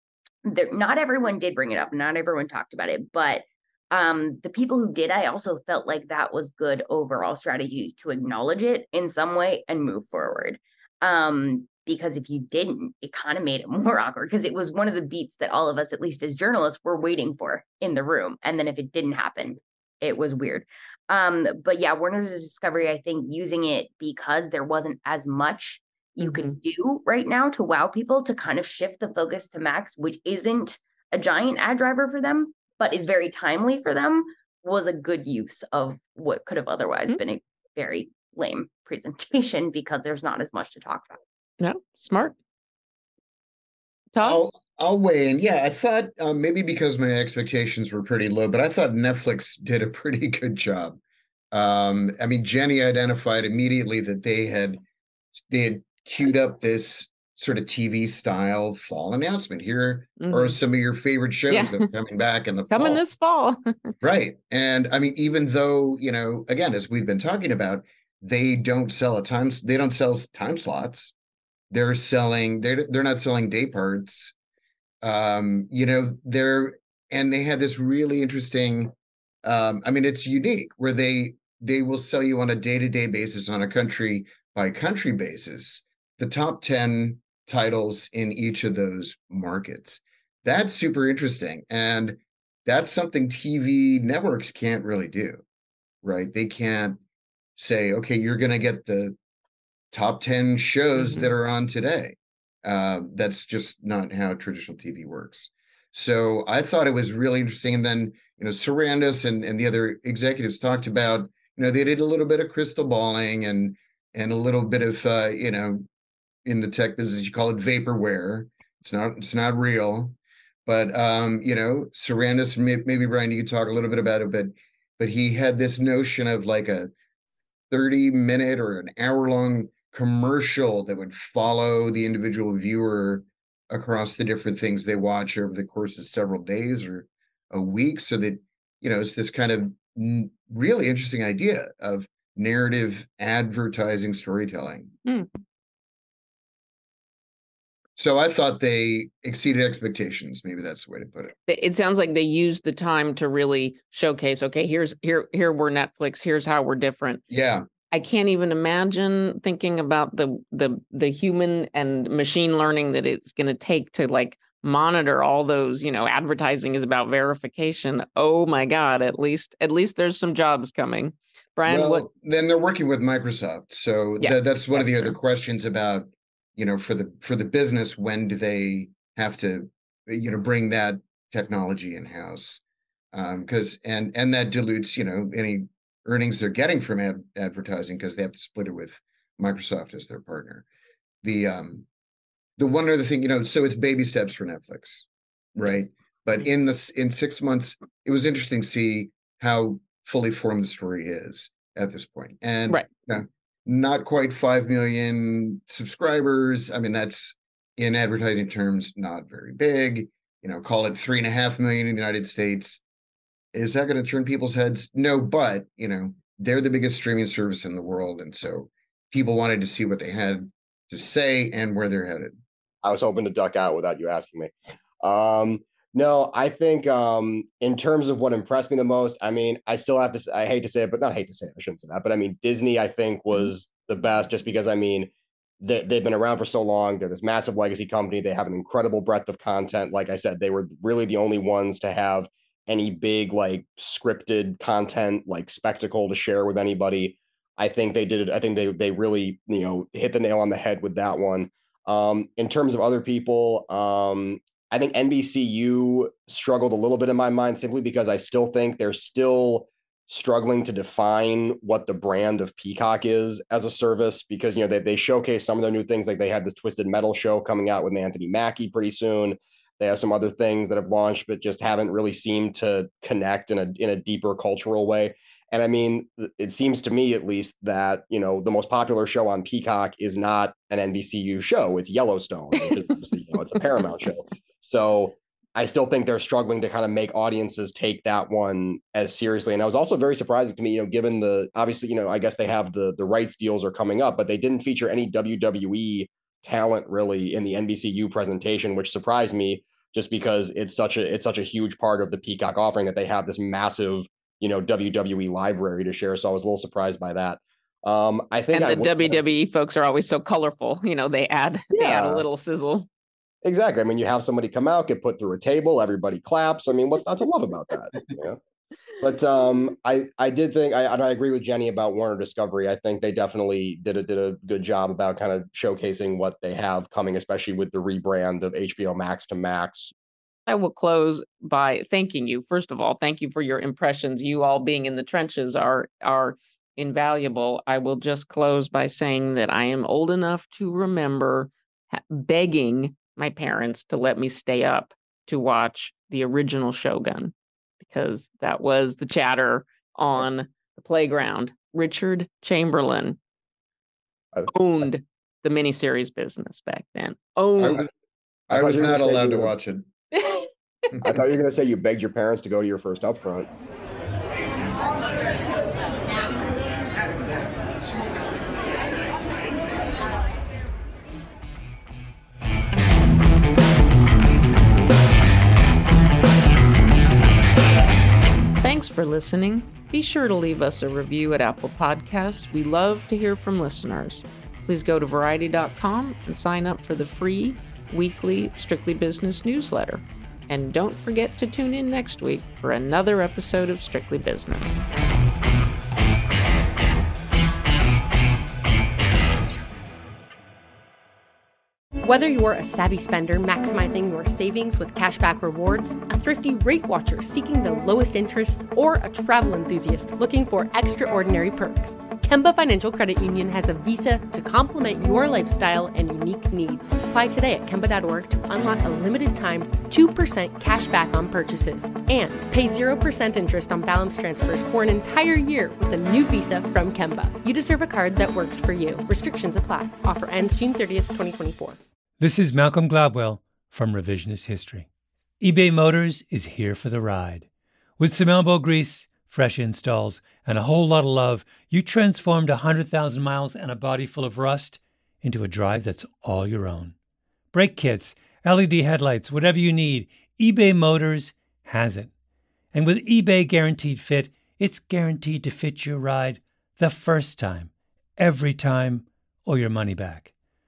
there, not everyone did bring it up. Not everyone talked about it, but um, the people who did, I also felt like that was good overall strategy to acknowledge it in some way and move forward. Um, because if you didn't, it kind of made it more awkward because it was one of the beats that all of us, at least as journalists, were waiting for in the room. And then if it didn't happen, it was weird. Um, but yeah, Warner's Discovery, I think using it because there wasn't as much you mm-hmm. could do right now to wow people to kind of shift the focus to Max, which isn't a giant ad driver for them, but is very timely for them, was a good use of what could have otherwise mm-hmm. been a very lame presentation because there's not as much to talk about. No, smart. Todd? I'll, I'll weigh in. Yeah, I thought uh, maybe because my expectations were pretty low, but I thought Netflix did a pretty good job. Um, I mean, Jenny identified immediately that they had they had queued up this sort of TV style fall announcement. Here mm-hmm. are some of your favorite shows yeah. that are coming back in the coming fall. this fall. right. And I mean, even though, you know, again, as we've been talking about, they don't sell a time they don't sell time slots they're selling they're they're not selling day parts um you know they're and they had this really interesting um i mean it's unique where they they will sell you on a day-to-day basis on a country by country basis the top 10 titles in each of those markets that's super interesting and that's something tv networks can't really do right they can't say okay you're going to get the top 10 shows mm-hmm. that are on today. Uh, that's just not how traditional TV works. So I thought it was really interesting. And then, you know, Sarandos and, and the other executives talked about, you know, they did a little bit of crystal balling and and a little bit of uh, you know, in the tech business, you call it vaporware. It's not it's not real. But um, you know, Sarandos, maybe Brian, you could talk a little bit about it, but but he had this notion of like a 30 minute or an hour long commercial that would follow the individual viewer across the different things they watch over the course of several days or a week so that you know it's this kind of really interesting idea of narrative advertising storytelling mm. So i thought they exceeded expectations maybe that's the way to put it. It sounds like they used the time to really showcase okay here's here here we're netflix here's how we're different. Yeah. I can't even imagine thinking about the the the human and machine learning that it's going to take to like monitor all those you know advertising is about verification. Oh my god at least at least there's some jobs coming. Brian well, what then they're working with microsoft so yeah, th- that's one of the true. other questions about you know for the for the business when do they have to you know bring that technology in house um because um, and and that dilutes you know any earnings they're getting from ad- advertising because they have to split it with Microsoft as their partner. The um the one other thing, you know, so it's baby steps for Netflix, right? But in this in six months, it was interesting to see how fully formed the story is at this point. And right. You know, not quite five million subscribers. I mean, that's in advertising terms, not very big. You know, call it three and a half million in the United States is that going to turn people's heads? No, but you know, they're the biggest streaming service in the world. And so people wanted to see what they had to say and where they're headed. I was hoping to duck out without you asking me. Um, no, I think um, in terms of what impressed me the most, I mean, I still have to. Say, I hate to say it, but not hate to say it. I shouldn't say that. But I mean, Disney, I think, mm-hmm. was the best, just because I mean, they, they've been around for so long. They're this massive legacy company. They have an incredible breadth of content. Like I said, they were really the only ones to have any big like scripted content like spectacle to share with anybody. I think they did it. I think they they really you know hit the nail on the head with that one. Um, in terms of other people, um, I think NBCU struggled a little bit in my mind simply because I still think they're still struggling to define what the brand of Peacock is as a service because you know they they showcase some of their new things like they had this Twisted Metal show coming out with Anthony Mackie pretty soon. They have some other things that have launched, but just haven't really seemed to connect in a in a deeper cultural way. And I mean, it seems to me at least that, you know, the most popular show on Peacock is not an NBCU show. It's Yellowstone, which is, you know, it's a Paramount show. So I still think they're struggling to kind of make audiences take that one as seriously. And I was also very surprising to me, you know, given the obviously, you know, I guess they have the the rights deals are coming up, but they didn't feature any WWE talent really in the NBCU presentation, which surprised me just because it's such a it's such a huge part of the Peacock offering that they have this massive you know WWE library to share. So I was a little surprised by that. Um, I think and the WWE folks are always so colorful. You know, they add yeah. they add a little sizzle. Exactly. I mean, you have somebody come out, get put through a table, everybody claps. I mean, what's not to love about that? But um, I I did think I I agree with Jenny about Warner Discovery. I think they definitely did a did a good job about kind of showcasing what they have coming, especially with the rebrand of HBO Max to Max. I will close by thanking you. First of all, thank you for your impressions. You all being in the trenches are are invaluable. I will just close by saying that I am old enough to remember begging my parents to let me stay up to watch the original Shogun because that was the chatter on the playground. Richard Chamberlain owned the miniseries business back then. Owned. I, I, I was not allowed to watch it. I thought you were going to say you begged your parents to go to your first upfront. Listening. Be sure to leave us a review at Apple Podcasts. We love to hear from listeners. Please go to variety.com and sign up for the free weekly Strictly Business newsletter. And don't forget to tune in next week for another episode of Strictly Business. Whether you're a savvy spender maximizing your savings with cashback rewards, a thrifty rate watcher seeking the lowest interest, or a travel enthusiast looking for extraordinary perks, Kemba Financial Credit Union has a visa to complement your lifestyle and unique needs. Apply today at Kemba.org to unlock a limited time 2% cashback on purchases and pay 0% interest on balance transfers for an entire year with a new visa from Kemba. You deserve a card that works for you. Restrictions apply. Offer ends June 30th, 2024. This is Malcolm Gladwell from Revisionist History. eBay Motors is here for the ride. With some elbow grease, fresh installs, and a whole lot of love, you transformed 100,000 miles and a body full of rust into a drive that's all your own. Brake kits, LED headlights, whatever you need, eBay Motors has it. And with eBay Guaranteed Fit, it's guaranteed to fit your ride the first time, every time, or your money back.